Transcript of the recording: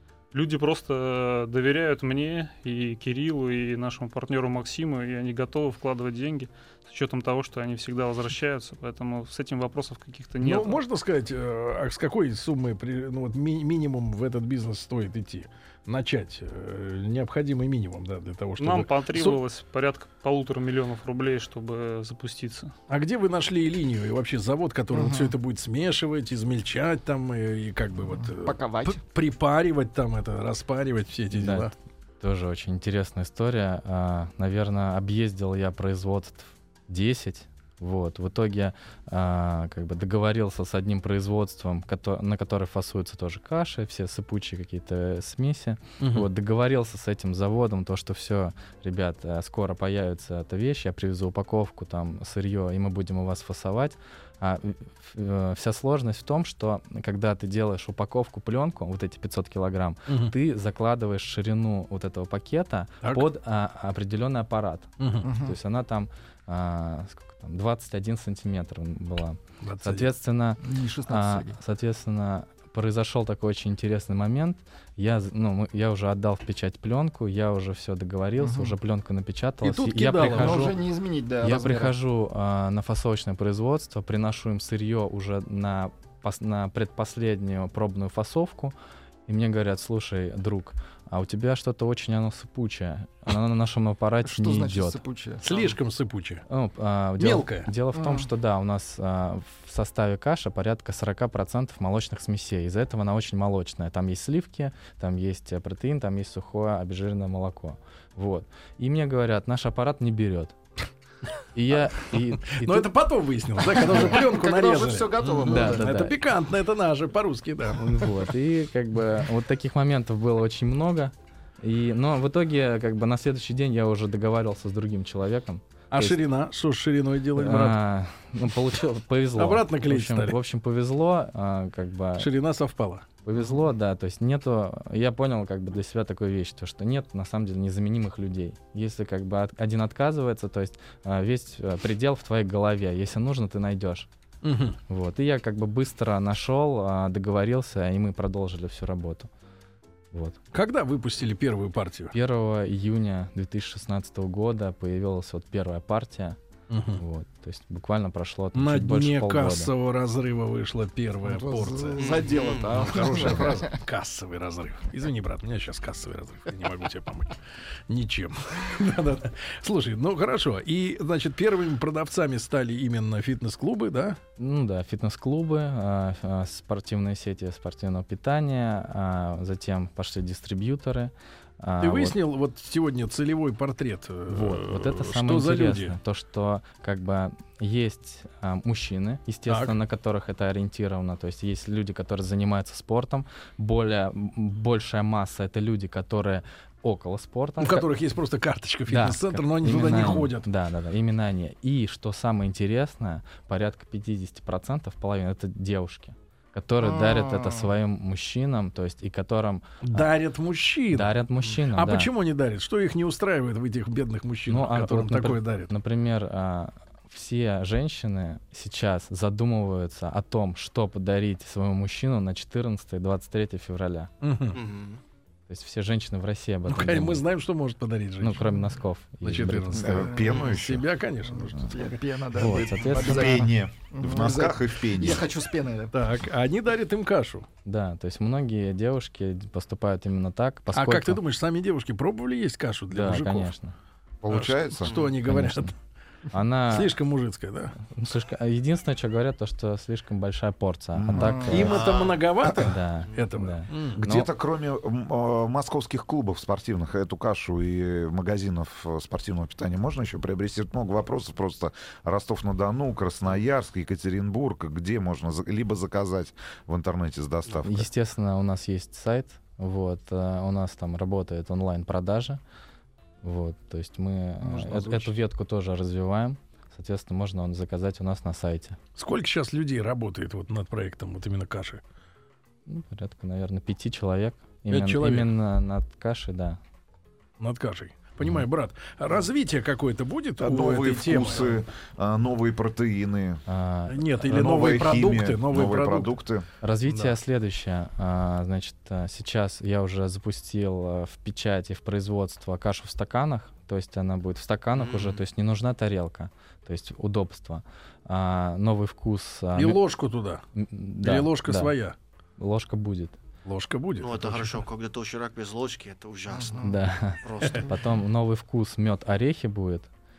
люди просто э, доверяют мне и Кириллу, и нашему партнеру Максиму, и они готовы вкладывать деньги с учетом того, что они всегда возвращаются. Поэтому с этим вопросов каких-то нет. Ну, можно сказать, э, а с какой суммы при- ну, вот, ми- минимум в этот бизнес стоит идти? Начать. э, необходимый минимум, да, для того, чтобы... Нам потребовалось порядка полутора миллионов рублей, чтобы запуститься. А где вы нашли линию и вообще завод, который Мгм. все это будет смешивать, измельчать там и, и как бы вот... э, Паковать. п- припаривать там это, распаривать все эти Да, дела? Тоже очень интересная история. А, Наверное, объездил я производств 10. Вот. В итоге а, как бы договорился с одним производством, кото- на которое фасуются тоже каши, все сыпучие какие-то э, смеси. Вот, договорился с этим заводом, то, что все, ребят, э, скоро появится эта вещь, я привезу упаковку, там, сырье, и мы будем у вас фасовать. А э, ф- э, вся сложность в том, что когда ты делаешь упаковку, пленку, вот эти 500 килограмм, Мгм. ты закладываешь ширину вот этого пакета Так. под а, определенный аппарат. Мгм. Мгм. То есть она там, а, сколько там, 21 сантиметр была. Двадцать один. Соответственно, Не 16 а, шагов. соответственно, произошел такой очень интересный момент. Я, з- ну, мы- я уже отдал в печать пленку, я уже все договорился, Мгм. уже пленка напечаталась. И тут я кидалово, прихожу, Но уже не изменить, да, я размера. прихожу а, на фасовочное производство, приношу им сырье уже на, пос- на предпоследнюю пробную фасовку, и мне говорят, слушай, друг, а у тебя что-то очень оно сыпучее, оно на нашем аппарате Что не значит идет. сыпучая? Слишком сыпуче. Ну, а, Мелкое. Дело в том, Ага. что да, у нас а, в составе каши порядка 40% молочных смесей. Из-за этого она очень молочная. Там есть сливки, там есть э, протеин, там есть сухое обезжиренное молоко. Вот. И мне говорят, наш аппарат не берет. И я... и- и Но тут- это потом выяснилось, да, когда уже пленку Когда уже все нарезали. готово было, Да, да. да. Это пикантно, это наше, по-русски, да. Вот, и как бы вот таких моментов было очень много. И, но в итоге, как бы на следующий день я уже договаривался с другим человеком. А То есть- ширина? Что с шириной делать, брат? А, ну, получил, повезло. Обратно клеить в общем, стали. в общем, повезло, а, как бы Ширина совпала. повезло, да. То есть нету. Я понял, как бы для себя такую вещь, то что нет на самом деле незаменимых людей. Если как бы от- один отказывается, то есть а, весь а, предел в твоей голове. Если нужно, ты найдешь. Вот. И я как бы быстро нашел, а, договорился, и мы продолжили всю работу. Вот. Когда выпустили первую партию? 1 июня 2016 года появилась вот первая партия. Вот. То есть буквально прошло там На чуть больше дне полгода. кассового разрыва вышла первая Вот порция. за- Задело-то, а. Хорошая фраза. Кассовый разрыв. Извини, брат, у меня сейчас кассовый разрыв. Я не могу тебе помочь. Ничем. Да-да-да. Слушай, ну хорошо. И, значит, первыми продавцами стали именно фитнес-клубы, да? Ну да, фитнес-клубы, а, а, спортивные сети спортивного питания, а, затем пошли дистрибьюторы. А, Ты вот. выяснил вот сегодня целевой портрет? э, Вот, вот это что самое за интересное. люди? То, что как бы есть а, мужчины, естественно, Так. на которых это ориентировано. То есть есть люди, которые занимаются спортом. Более, м, большая масса — это люди, которые около спорта. У ко- которых есть просто карточка Да, фитнес-центр, как- но они именно туда не они. ходят. Да, да, да, именно они. И что самое интересное, порядка 50%, половина — это девушки которые дарят это А. своим мужчинам, то есть и которым Дарят мужчин. дарят мужчинам. А да. почему не дарят? Что их не устраивает в этих бедных мужчинах, Ну, а которым вот, напр- такое дарят? Например, а, все женщины сейчас задумываются о том, что подарить своему мужчину на 14-23 февраля. Мгм. Мгм. То есть все женщины в России об Ну, этом конечно, мы думают. знаем, что может подарить Ну, женщина. кроме носков. и На 14 брюк. Э, Пену еще. Себя, конечно, нужно. Пе- Пена, да. Вот, будет. соответственно, В Обязательно. пене. Ну, Мгм. В носках и в пене. Я хочу с пеной. да. Так, а они дарят им кашу. А Да, то есть многие девушки поступают именно так, поскольку... А как ты думаешь, сами девушки пробовали есть кашу для да, мужиков? конечно. Получается? Что они говорят? Конечно. А. Она... Слишком мужицкая, да. слишком- а, Единственное, что говорят, то, что слишком большая порция. А М. так... э, Им это многовато Да. этого. да. М. Где-то кроме м, э, московских клубов спортивных эту кашу и магазинов э, спортивного питания можно еще приобрести? Тут Много вопросов просто Ростов-на-Дону, Красноярск, Екатеринбург, где можно за- либо заказать в интернете с доставкой. Естественно, у нас есть сайт, вот, э, у нас там работает онлайн-продажа, вот, то есть мы э, Можно эт- озвучить. эту ветку тоже развиваем, соответственно, можно он заказать у нас на сайте. Сколько сейчас людей работает вот над проектом вот именно каши? Ну, порядка, наверное, пяти человек. Пять Именно, человек. именно над кашей, да. Над кашей. понимаю, брат, развитие какое-то будет А у Новые этой темы? вкусы, а, новые протеины, А, Нет, или а, новые новая химия, продукты, новые, продукты. продукты. Развитие Да. следующее. А, Значит, а, сейчас я уже запустил а, в печать и в производство кашу в стаканах. То есть она будет в стаканах уже, М. то есть не нужна тарелка. То есть удобство. А, Новый вкус. а, И мё- ложку туда. м, да, или ложка да, своя. Ложка будет. Ложка будет. Ну, это очень хорошо, когда толще рак без ложки, это А. ужасно. Да. Просто. Потом новый вкус мед орехи будет.